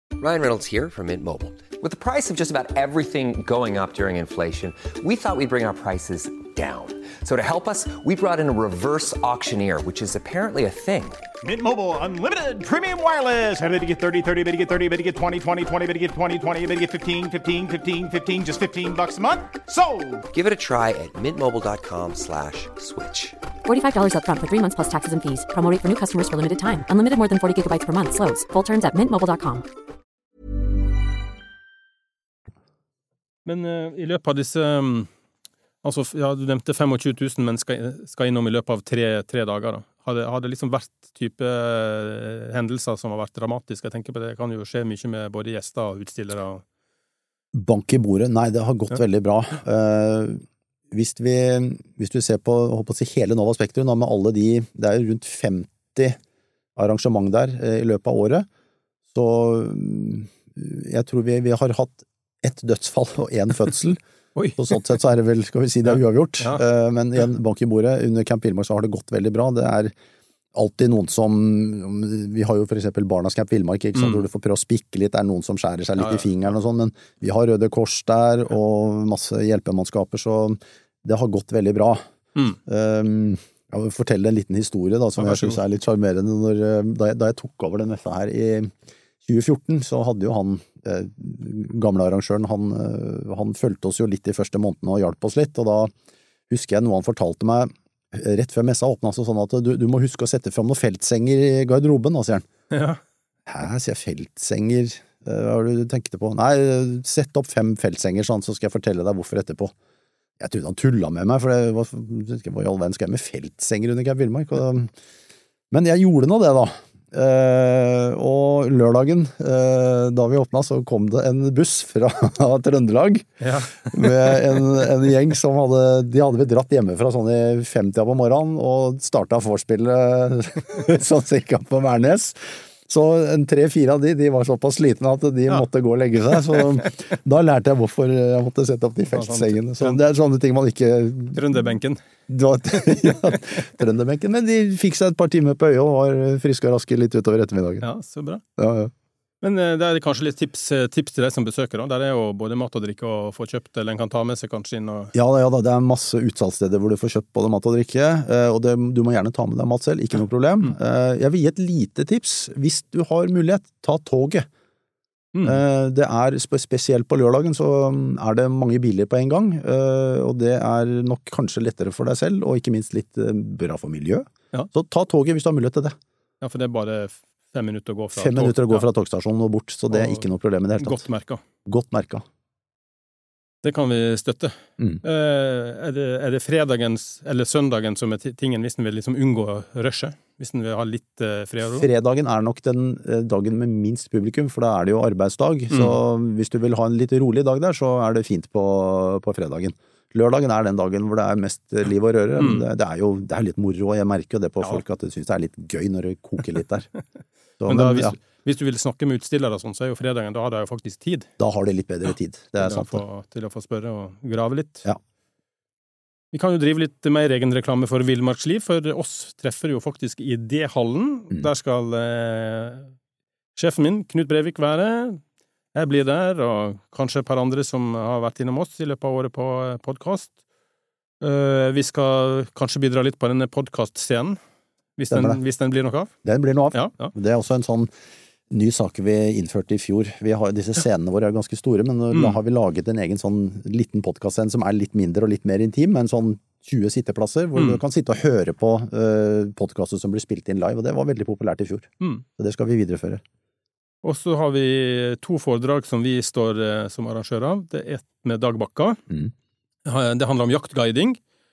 Ryan Reynolds here from Mint Mobile. With the price of just about everything going up during inflation, we thought we'd bring our prices down. So to help us, we brought in a reverse auctioneer, which is apparently a thing. Mint Mobile unlimited premium wireless. Ready to get 30, 30, bit to get 30, bit to get 20, 20, 20, bit to get 20, 20, bit to get 15, 15, 15, 15 just 15 bucks a month. So, Give it a try at mintmobile.com slash switch. $45 upfront for three months plus taxes and fees. Promote for new customers for limited time. Unlimited more than 40 gigabytes per month. Slows. Full terms at mintmobile.com. Men uh, i løpet av disse um, Altså, ja, du nevnte 25 000 mennesker skal innom i løpet av tre, tre dager. da. Har det, har det liksom vært type eh, hendelser som har vært dramatiske? Jeg tenker på Det det kan jo skje mye med både gjester og utstillere. Bank i bordet? Nei, det har gått Ja. veldig bra. Uh, hvis, vi, hvis vi, ser på, håper si, hele Nova Spektrum, med alle de Det er jo rundt 50 arrangement der i løpet av året, så mm, jeg tror vi, vi har hatt ett dødsfall og én fødsel. Så sånn sett så er det vel, skal vi si, det er uavgjort. Ja. Eh, Men igjen, bank i bordet. Under Camp Villmark så har det gått veldig bra. Det er alltid noen som Vi har jo for eksempel Barnas Camp Villmark, ikke sant, Mm. hvor du får prøve å spikke litt. Det er noen som skjærer seg litt Ja, ja. i fingeren og sånn, men vi har Røde Kors der, og masse hjelpemannskaper, så det har gått veldig bra. Mm. Um, jeg vil fortelle en liten historie da, som jeg synes syns er litt sjarmerende. Eh, Da, da jeg tok over den messa her i 2014, så hadde jo han eh, gamle arrangøren, han, eh, han fulgte oss jo litt de første månedene og hjalp oss litt, og da husker jeg noe han fortalte meg eh, rett før messa åpna, så sånn at du, du må huske å sette fram noen feltsenger i garderoben, da, sier han. Ja. Hæ, sier jeg, feltsenger? Eh, Hva var det du tenkte på? Nei, sett opp fem feltsenger, sånn, så skal jeg fortelle deg hvorfor etterpå. Jeg trodde han tulla med meg, for det var, hva i all verden skal jeg med feltsenger under Camp Villmark? Men jeg gjorde nå det, da. Eh, og lørdagen, eh, da vi åpna, så kom det en buss fra Trøndelag ja. med en, en gjeng som hadde De hadde blitt dratt hjemmefra sånn i femtida på morgenen og starta vorspielet sånn cirka på Værnes. Så en tre-fire av de de var såpass slitne at de Ja. måtte gå og legge seg. Så da lærte jeg hvorfor jeg måtte sette opp de feltsengene. Så det er sånne ting man ikke Trønderbenken. ja, Trønderbenken. Men de fikk seg et par timer på øyet og var friske og raske litt utover ettermiddagen. Ja, så bra. Ja, ja. Men eh, det er kanskje litt tips, eh, tips til deg som besøker. da. Der er jo både mat og drikke å få kjøpt, eller en kan ta med seg kanskje inn og Ja ja da, det er masse utsalgssteder hvor du får kjøpt både mat og drikke, eh, og det, du må gjerne ta med deg mat selv, ikke noe problem. Mm. Jeg vil gi et lite tips. Hvis du har mulighet, ta toget. Mm. Det er spesielt på lørdagen så mm, er det mange biler på en gang, og det er nok kanskje lettere for deg selv, og ikke minst litt bra for miljøet. Ja. Så ta toget hvis du har mulighet til det. Ja, for det er bare fem minutter å gå fra Fem minutter å gå fra togstasjonen og bort, så det er ikke noe problem i det hele Godt tatt. merka. Godt merka. Det kan vi støtte. Mm. Eh, er, det, er det fredagens eller søndagen som er tingen hvis en vil liksom unngå rushet? Hvis en vil ha litt uh, fred og ro? Fredagen er nok den eh, dagen med minst publikum, for da er det jo arbeidsdag. Så hvis du vil ha en litt rolig dag der, så er det fint på, på fredagen. Lørdagen er den dagen hvor det er mest eh, liv og røre. Mm. Det, det er jo det er litt moro, og jeg merker jo det på Ja. folk at de syns det er litt gøy når det koker litt der. Så, Men da, men, hvis, ja, hvis du vil snakke med utstillere sånn, så er jo fredagen Da har de jo faktisk tid da har de litt bedre tid. Det er til, å sant. få, til å få spørre og grave litt. Ja. Vi kan jo drive litt mer egenreklame for Villmarksliv, for oss treffer jo faktisk i D-hallen. Mm. Der skal eh, sjefen min, Knut Brevik, være. Jeg blir der, og kanskje et par andre som har vært innom oss i løpet av året på podkast. vi skal kanskje bidra litt på denne podkastscenen, hvis, den- hvis den blir noe av. Den blir noe av. Ja, ja. Det er også en sånn ny sak vi innførte i fjor. Vi har, disse scenene våre er ganske store, men da har vi laget en egen sånn liten podkast som er litt mindre og litt mer intim. En sånn 20 sitteplasser hvor du kan sitte og høre på uh, podkaster som blir spilt inn live. Og det var veldig populært i fjor. Mm. Så det skal vi videreføre. Og så har vi to foredrag som vi står uh, som arrangør av. Det er ett med Dag Bakka. Mm. Det handler om jaktguiding.